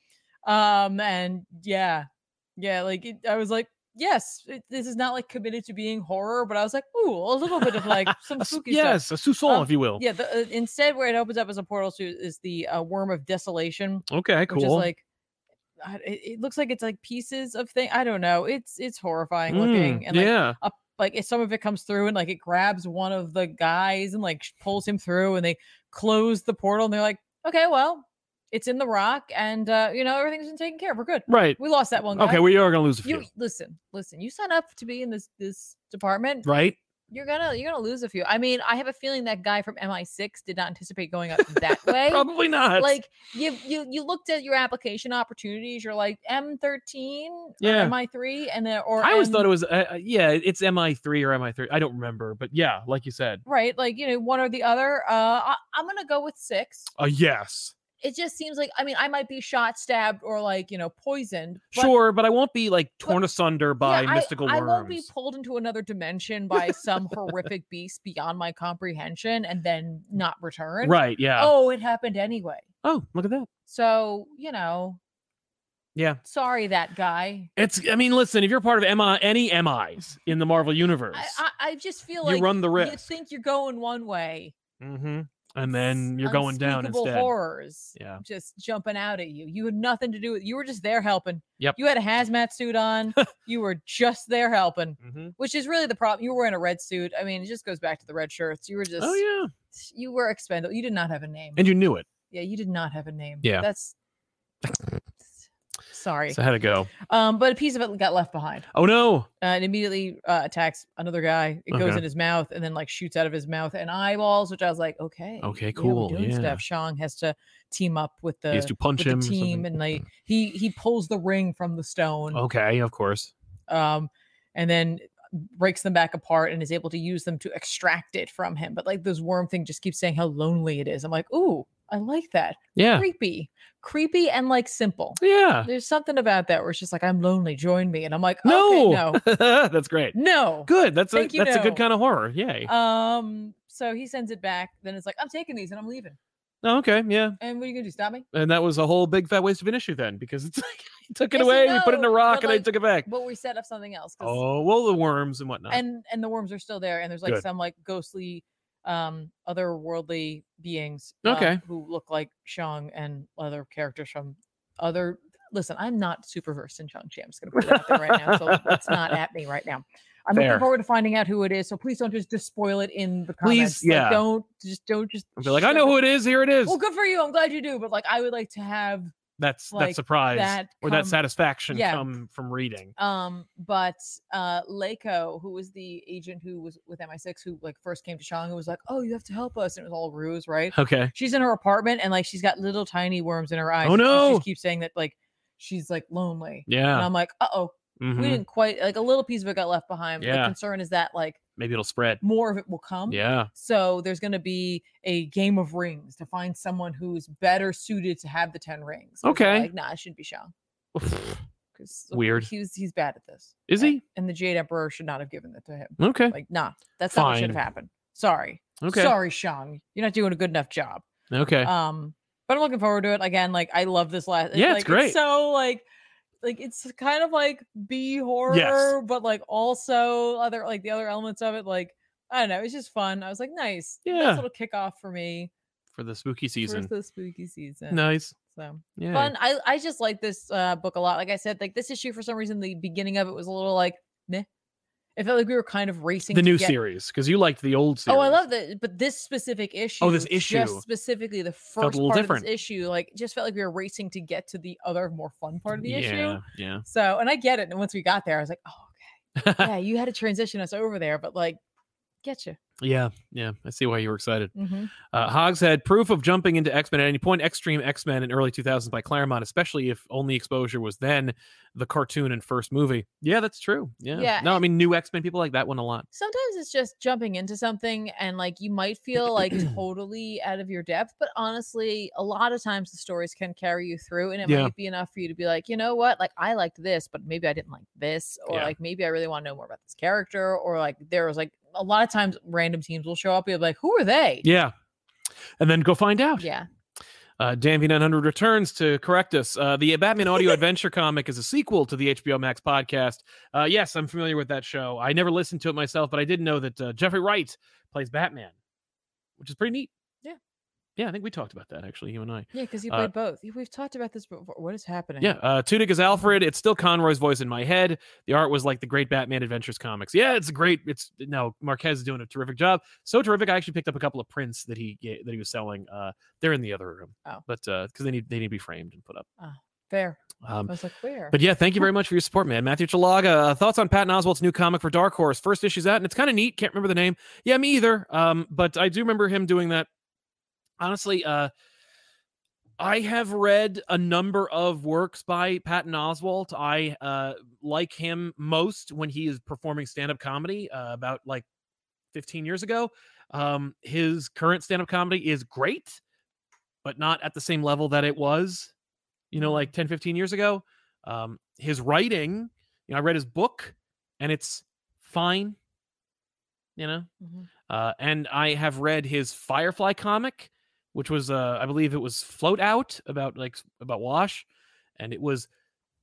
um and yeah yeah like it, i was like yes it, this is not like committed to being horror but i was like ooh a little bit of like some A s- spooky stuff yes, a soupçon, Um, if you will. Yeah, the, uh, instead, where it opens up as a portal to is the uh, worm of desolation, Okay. Cool. which is like I- it, it looks like it's like pieces of thing. I don't know. It's it's horrifying looking, Mm, and like yeah. like if some of it comes through and like it grabs one of the guys and like sh- pulls him through, and they close the portal, and they're like, okay, well, it's in the rock, and uh, you know everything's been taken care of. We're good. Right. We lost that one. Guy. Okay. We are gonna lose a few. you listen, listen. You sign up to be in this this department right. you're gonna you're gonna lose a few. I mean, I have a feeling that guy from MI6 did not anticipate going up that way. Probably not. Like you you you looked at your application opportunities. You're like M13, or Yeah. MI3, and then or um I always thought it M- was. Uh, uh, yeah, it's Mi three or Mi three. I don't remember, but yeah, like you said, right, like you know one or the other. Uh, I, I'm gonna go with six. a yes. It just seems like I mean I might be shot, stabbed, or like you know poisoned. but- sure, but I won't be like torn asunder by yeah, I- mystical I, worms. won't be pulled into another dimension by some horrific beast beyond my comprehension and then not return. right. Yeah. Oh. Oh, it happened anyway. look at that. So, you know, Yeah. sorry that guy. It's. I mean, listen. If you're part of Mi, any Mi's in the Marvel universe, I, I, I just feel you like run the you risk. think you're going one way. mm-hmm. And then you're going down unspeakable instead. horrors Yeah. just jumping out at you. You had nothing to do with You were just there helping. Yep. You had a hazmat suit on. you were just there helping, Mm-hmm. which is really the problem. You were wearing a red suit. I mean, it just goes back to the red shirts. You were just, Oh yeah. you were expendable. You did not have a name. And you knew it. yeah, you did not have a name. Yeah. That's sorry. So how'd it go? Um, but a piece of it got left behind. Oh no. uh, and immediately uh, attacks another guy. It goes Okay. in his mouth and then like shoots out of his mouth and eyeballs, which I was like, okay, Okay, yeah, we're cool, doing yeah. stuff. Shang has to team up with the, he has to punch with the him. or team, something. Mm. and like he he pulls the ring from the stone, Okay, of course. um, and then breaks them back apart and is able to use them to extract it from him. But like this worm thing just keeps saying how lonely it is. I'm like, ooh, I like that. Yeah. Creepy, creepy, and like simple. Yeah. There's something about that where it's just like I'm lonely, join me, and I'm like, No. okay, no, That's great. no. Good. That's a Thank you, that's a no. good kind of horror. Yay. Um, so he sends it back. Then it's like, I'm taking these and I'm leaving. Oh, okay. Yeah. And what are you gonna do? Stop me? And that was a whole big fat waste of an issue then, because it's like I took it Yes and away, we put it in a no, rock, but, and I like, took it back. But we set up something else. 'cause- Oh, well, the worms and whatnot. and and the worms are still there, and there's like Good. some like ghostly, um, otherworldly beings. uh, Okay. who look like Shang and other characters from other. Listen, I'm not super versed in Shang Chi. I'm just gonna put it out there right now. So it's not at me right now. I'm Fair. looking forward to finding out who it is. So please don't just just spoil it in the comments. Please, Like, yeah. don't just don't just. I'll be like, I shove know it- who it is. Here it is. Well, good for you. I'm glad you do. But like, I would like to have that's that like, surprise that or that come- satisfaction yeah. come from reading. Um, but uh Lako, who was the agent who was with MI6, who like first came to Shang and was like, Oh, you have to help us, and it was all ruse, right? Okay. She's in her apartment and like she's got little tiny worms in her eyes. Oh, and She no. just keeps saying that like she's like lonely. And Yeah. I'm like, uh oh, mhm. we didn't quite like a little piece of it got left behind. The Yeah. concern is that like Maybe it'll spread. more of it will come. Yeah. So there's going to be a game of rings to find someone who's better suited to have the ten rings. 'cause they're Okay. Like, nah, it should be Shang. 'cause Weird. He's he's bad at this. Is And- he? And the Jade Emperor should not have given that to him. Okay. Like, nah, that's not what should have Fine. happened. Sorry. Okay. Sorry, Shang. You're not doing a good enough job. Okay. Um, but I'm looking forward to it again. Like, I love this last. Yeah, it's like, great. so like, like it's kind of like B horror, but like also other like the other elements of it. Like, I don't know. It's just fun. I was like, nice. Yeah. Nice little kickoff for me For the spooky season. for the spooky season. Nice. So Yeah. fun. I I just like this uh, book a lot. Like I said, like this issue for some reason the beginning of it was a little like meh. It felt like we were kind of racing The to new get- series because you liked the old series. Oh, Oh, I love that, but this specific issue. this issue just specifically the first felt a little part different. of this issue, like just felt like we were racing to get to the other more fun part of the yeah, issue. Yeah. So, and I get it. And once we got there, I was like, oh, okay, yeah, you had to transition us over there, but like, get you. yeah. Yeah. I see why you were excited. hmm Uh, Hogs had proof of jumping into X Men at any point. Extreme X Men in early 2000s by Claremont, especially if only exposure was then the cartoon and first movie. Yeah, that's true. Yeah. Yeah, No, I mean new X Men people like that one a lot. Sometimes it's just jumping into something, and like you might feel like totally out of your depth, but honestly, a lot of times the stories can carry you through, and it Yeah. might be enough for you to be like, you know what, like I liked this, but maybe I didn't like this, or Yeah. like maybe I really want to know more about this character, or like there was like a lot of times random teams will show up, you'll be like, who are they? Yeah. And then go find out. Yeah. Uh, Dan V900 returns to correct us. Uh, the Batman Audio Adventure comic is a sequel to the HBO Max podcast. Uh, yes, I'm familiar with that show. I never listened to it myself, but I did know that uh, Jeffrey Wright plays Batman, which is pretty neat. Yeah. Yeah, I think we talked about that actually, you and I. Yeah, because he Uh, played both. We've talked about this before. What is happening? Yeah, uh, Tudyk is Alfred. It's still Conroy's voice in my head. The art was like the great Batman Adventures comics. Yeah, it's great. It's no Marquez is doing a terrific job. So terrific. I actually picked up a couple of prints that he ga- that he was selling. Uh, they're in the other room. Oh. but because they need they need to be framed and put up. Fair. Um, I was like, where? but yeah, thank you very much for your support, man. Matthew Chalaga, uh, thoughts on Patton Oswalt's new comic for Dark Horse? First issue's out, and it's kind of neat. Can't remember the name. Yeah, me either. Um, but I do remember him doing that. Honestly, uh, I have read a number of works by Patton Oswalt. I uh, like him most when he is performing stand-up comedy. Uh, about like 15 years ago, um, his current stand-up comedy is great, but not at the same level that it was. You know, like 10, 15 years ago um, his writing you know i read his book and it's fine you know Mhm. uh, and i have read his firefly comic which was uh, i believe it was float out about like s- about wash and it was